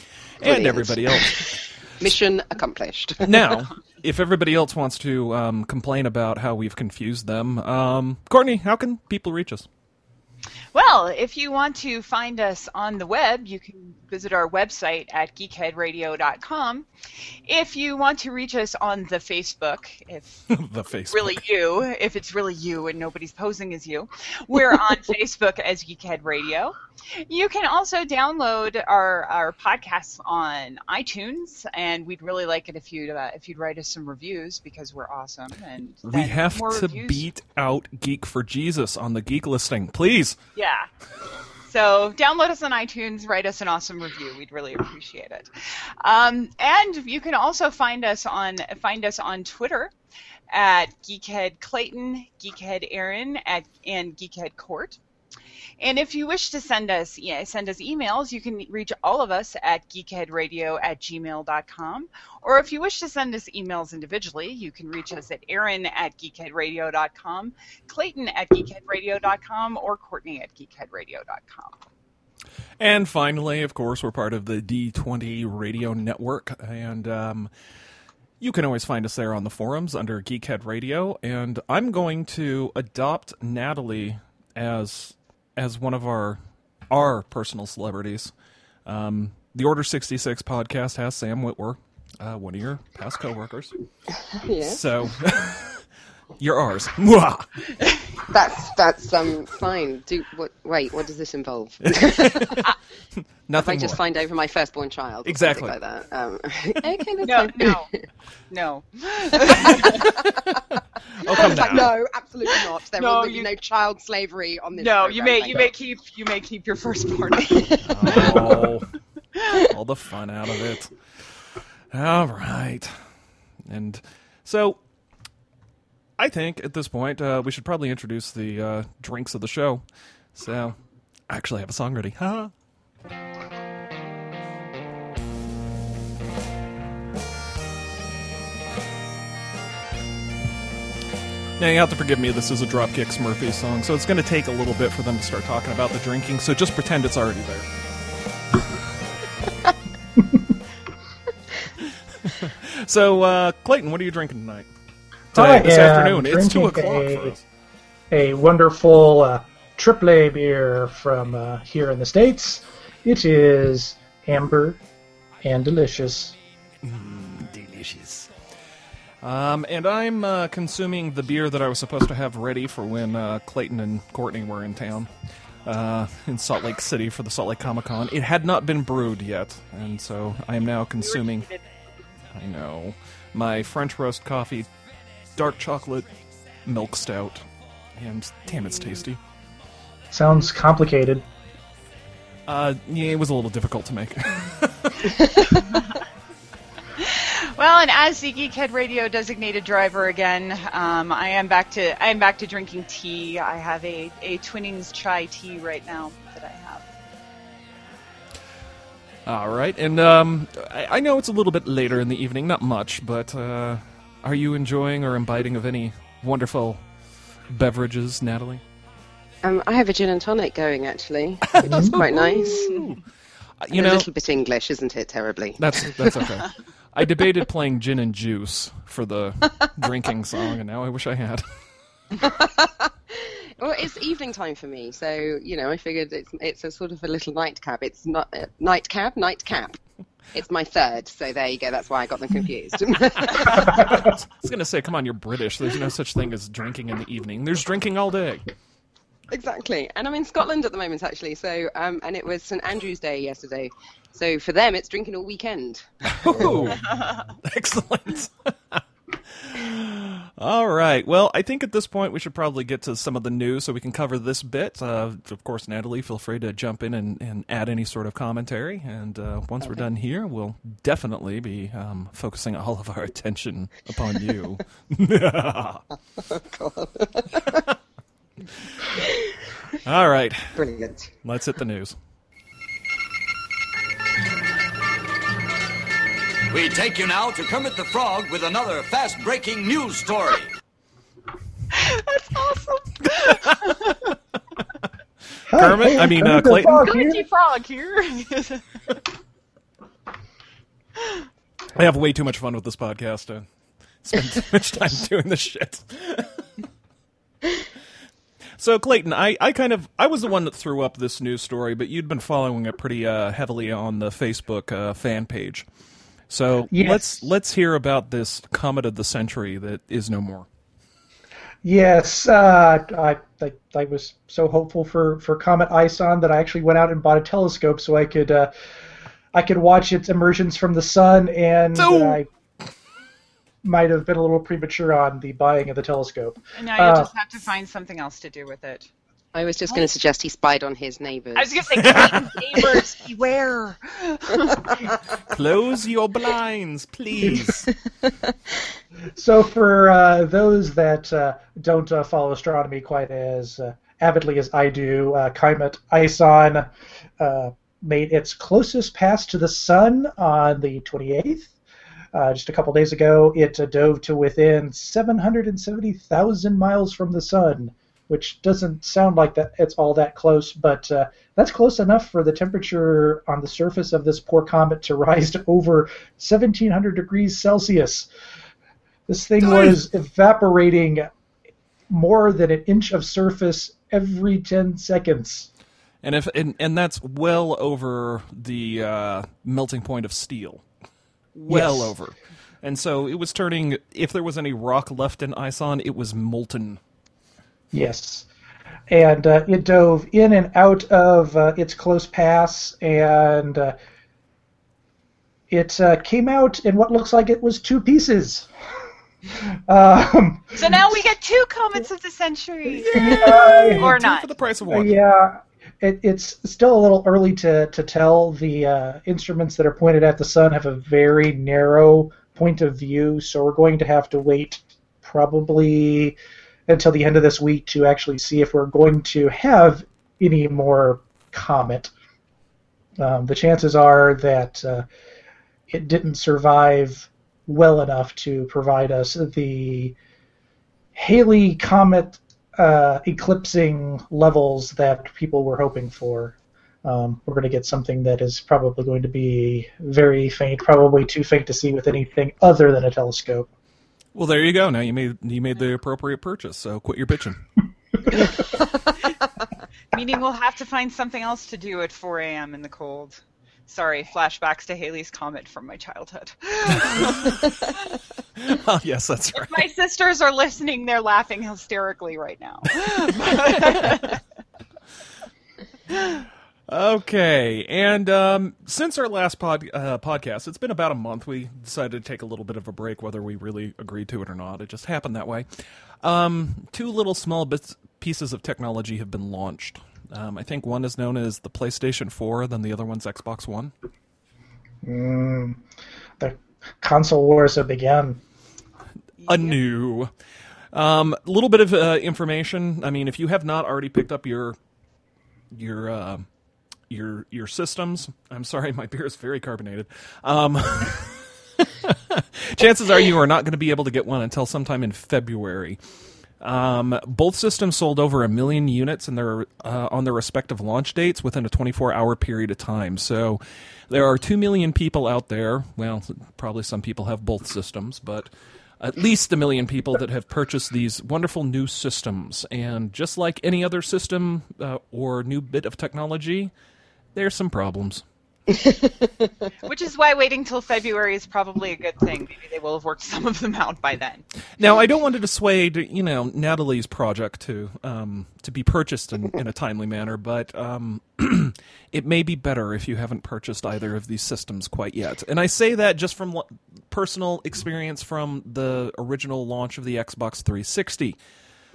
and everybody else. Mission accomplished. now, if everybody else wants to um, complain about how we've confused them, um, Courtney, how can people reach us? Well, if you want to find us on the web, you can visit our website at geekheadradio.com. If you want to reach us on the Facebook, if the Facebook. really you, if it's really you and nobody's posing as you, we're on Facebook as Geekhead Radio. You can also download our, our podcasts on iTunes, and we'd really like it if you'd uh, if you'd write us some reviews because we're awesome. And We have to reviews- beat out Geek for Jesus on the Geek listing, please. Yeah. So download us on iTunes, write us an awesome review. We'd really appreciate it. Um, and you can also find us on find us on Twitter at Geekhead Clayton, Geekhead Aaron, at and Geekhead Court. And if you wish to send us yeah, send us emails, you can reach all of us at geekheadradio at gmail.com. Or if you wish to send us emails individually, you can reach us at aaron at geekheadradio.com, Clayton at geekheadradio.com, or Courtney at geekheadradio.com. And finally, of course, we're part of the D20 Radio Network, and um, you can always find us there on the forums under Geekhead Radio. And I'm going to adopt Natalie as as one of our our personal celebrities. Um, the Order 66 podcast has Sam Witwer, uh, one of your past coworkers. yes. So you're ours. Mwah! That's that's um fine. Do what? Wait, what does this involve? Nothing I just more. find over my firstborn child. Exactly. like that. Um, okay, that's No, fine. no, no. Oh, come It's like, no, absolutely not. There No, will be you- no child slavery on this. No, program, you may thank you God. may keep you may keep your firstborn. Oh, all the fun out of it. All right. And so I think at this point uh, we should probably introduce the uh, drinks of the show. So I actually have a song ready. Ha. Now you have to forgive me. This is a Dropkick Murphys song, so it's going to take a little bit for them to start talking about the drinking. So just pretend it's already there. so, uh, Clayton, what are you drinking tonight? Today, this afternoon. It's two o'clock a- for us. a wonderful uh, AAA beer from uh, here in the States. It is amber and delicious. Delicious. Um, and I'm uh, consuming the beer that I was supposed to have ready for when uh, Clayton and Courtney were in town uh, in Salt Lake City for the Salt Lake Comic Con. It had not been brewed yet, and so I am now consuming. I know my French roast coffee, dark chocolate, milk stout, and damn, it's tasty. Sounds complicated. Uh, yeah, it was a little difficult to make. Well, and as the Geekhead Radio designated driver again, um, I am back to I am back to drinking tea. I have a, a Twinings chai tea right now that I have. All right, and um, I, I know it's a little bit later in the evening, not much, but uh, are you enjoying or imbibing of any wonderful beverages, Natalie? Um, I have a gin and tonic going actually, which is quite nice. Uh, And You a little bit English, isn't it? Terribly. that's that's okay. I debated playing gin and juice for the drinking song, and now I wish I had. Well, it's evening time for me, so you know I figured it's it's a sort of a little nightcap. It's not uh, nightcap, nightcap. It's my third, so there you go. That's why I got them confused. I was going to say, come on, you're British. There's no such thing as drinking in the evening. There's drinking all day. exactly. And I'm in Scotland at the moment, actually. So, um, and it was St Andrew's Day yesterday. So for them, it's drinking all weekend. Ooh, excellent. All right. Well, I think at this point we should probably get to some of the news so we can cover this bit. Uh, of course, Natalie, feel free to jump in and, and add any sort of commentary. And uh, once we're done here, we'll definitely be um, focusing all of our attention upon you. all right. Brilliant. Let's hit the news. We take you now to Kermit the Frog with another fast breaking news story. That's awesome. Kermit? I mean, uh, Kermit the Clayton? Frog here. Frog here. I have way too much fun with this podcast to spend too much time doing this shit. so, Clayton, I, I kind of I was the one that threw up this news story, but you'd been following it pretty uh, heavily on the Facebook uh, fan page. So Yes. let's let's hear about this comet of the century that is no more. Yes, uh, I, I I was so hopeful for for Comet Ison that I actually went out and bought a telescope so I could uh, I could watch its emergence from the sun, and So- I might have been a little premature on the buying of the telescope. And now you'll Uh, just have to find something else to do with it. I was just going to suggest he spied on his neighbours. I was going to say, neighbors, beware. Close your blinds, please. So for uh, those that uh, don't uh, follow astronomy quite as uh, avidly as I do, uh, Comet Ison uh, made its closest pass to the sun on the 28th. Uh, just a couple days ago, it uh, dove to within 770,000 miles from the sun, which doesn't sound like that it's all that close, but uh, that's close enough for the temperature on the surface of this poor comet to rise to over 1,700 degrees Celsius. This thing was evaporating more than an inch of surface every 10 seconds. and if and, and that's well over the uh, melting point of steel. Well Yes. over. And so it was turning if there was any rock left in Ison, it was molten. Yes. And uh, it dove in and out of uh, its close pass, and uh, it uh, came out in what looks like it was two pieces. Um, So now we get two comets of the century. Or Two not. for the price of one. Yeah, it, it's still a little early to, to tell. The uh, instruments that are pointed at the sun have a very narrow point of view, so we're going to have to wait probably until the end of this week to actually see if we're going to have any more comet. Um, the chances are that uh, it didn't survive well enough to provide us the Halley comet uh, eclipsing levels that people were hoping for. Um, we're going to get something that is probably going to be very faint, probably too faint to see with anything other than a telescope. Well, there you go. Now you made you made the appropriate purchase. So quit your bitching. Meaning we'll have to find something else to do at 4 a.m. in the cold. Sorry, flashbacks to Halley's Comet from my childhood. oh, yes, that's right. my sisters are listening, they're laughing hysterically right now. Okay, and um, since our last pod, uh, podcast, it's been about a month. We decided to take a little bit of a break, whether we really agreed to it or not. It just happened that way. Um, two little small bits pieces of technology have been launched. Um, I think one is known as the PlayStation 4, then the other one's Xbox One. Mm, the console wars have begun. anew. Um, a little bit of uh, information. I mean, if you have not already picked up your your uh, your your systems, I'm sorry, my beer is very carbonated. Um, chances are you are not going to be able to get one until sometime in February. Um, both systems sold over a million units in their uh, on their respective launch dates within a 24-hour period of time. So there are two million people out there. Well, probably some people have both systems, but at least a million people that have purchased these wonderful new systems. And just like any other system uh, or new bit of technology, there's some problems. Which is why waiting till February is probably a good thing. Maybe they will have worked some of them out by then. Now, I don't want to dissuade, you know, Natalie's project to um, to be purchased in, in a timely manner, but um, it may be better if you haven't purchased either of these systems quite yet. And I say that just from lo- personal experience from the original launch of the Xbox 360,